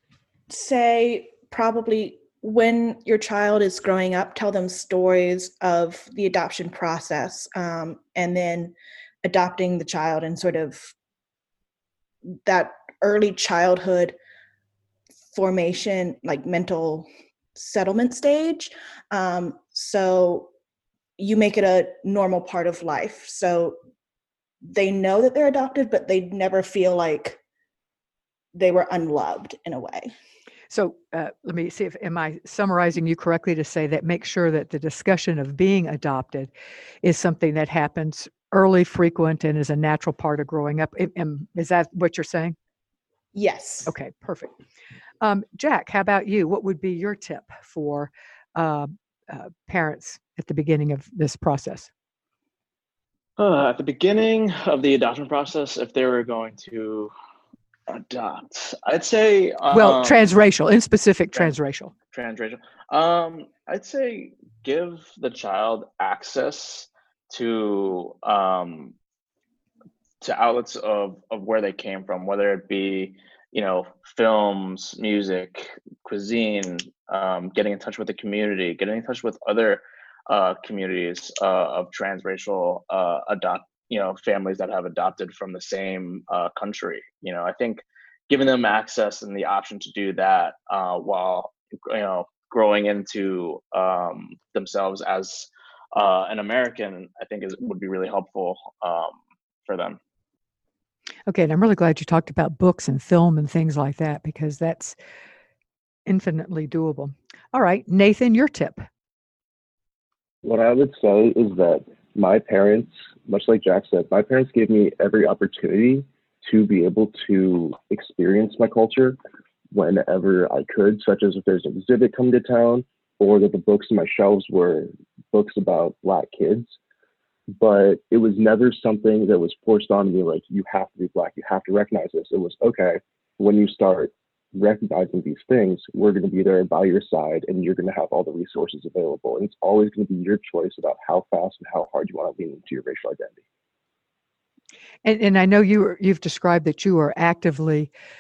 say probably when your child is growing up, tell them stories of the adoption process um, and then adopting the child and sort of that early childhood formation, like mental settlement stage. Um, so you make it a normal part of life. So they know that they're adopted, but they never feel like they were unloved in a way. So uh, let me see if am I summarizing you correctly to say that make sure that the discussion of being adopted is something that happens early, frequent, and is a natural part of growing up. Is that what you're saying? Yes. Okay, perfect. Um, Jack, how about you? What would be your tip for uh, uh, parents at the beginning of this process? Uh, at the beginning of the adoption process, if they were going to adopt, I'd say um, well, transracial, in specific, transracial. Transracial. Um, I'd say give the child access to um, to outlets of of where they came from, whether it be you know films music cuisine um, getting in touch with the community getting in touch with other uh, communities uh, of transracial uh, adopt you know families that have adopted from the same uh, country you know i think giving them access and the option to do that uh, while you know growing into um, themselves as uh, an american i think is would be really helpful um, for them Okay, and I'm really glad you talked about books and film and things like that because that's infinitely doable. All right, Nathan, your tip. What I would say is that my parents, much like Jack said, my parents gave me every opportunity to be able to experience my culture whenever I could, such as if there's an exhibit coming to town or that the books in my shelves were books about Black kids but it was never something that was forced on me like you have to be black you have to recognize this. It was okay when you start recognizing these things we're going to be there by your side and you're going to have all the resources available and it's always going to be your choice about how fast and how hard you want to lean into your racial identity. And, and i know you you've described that you are actively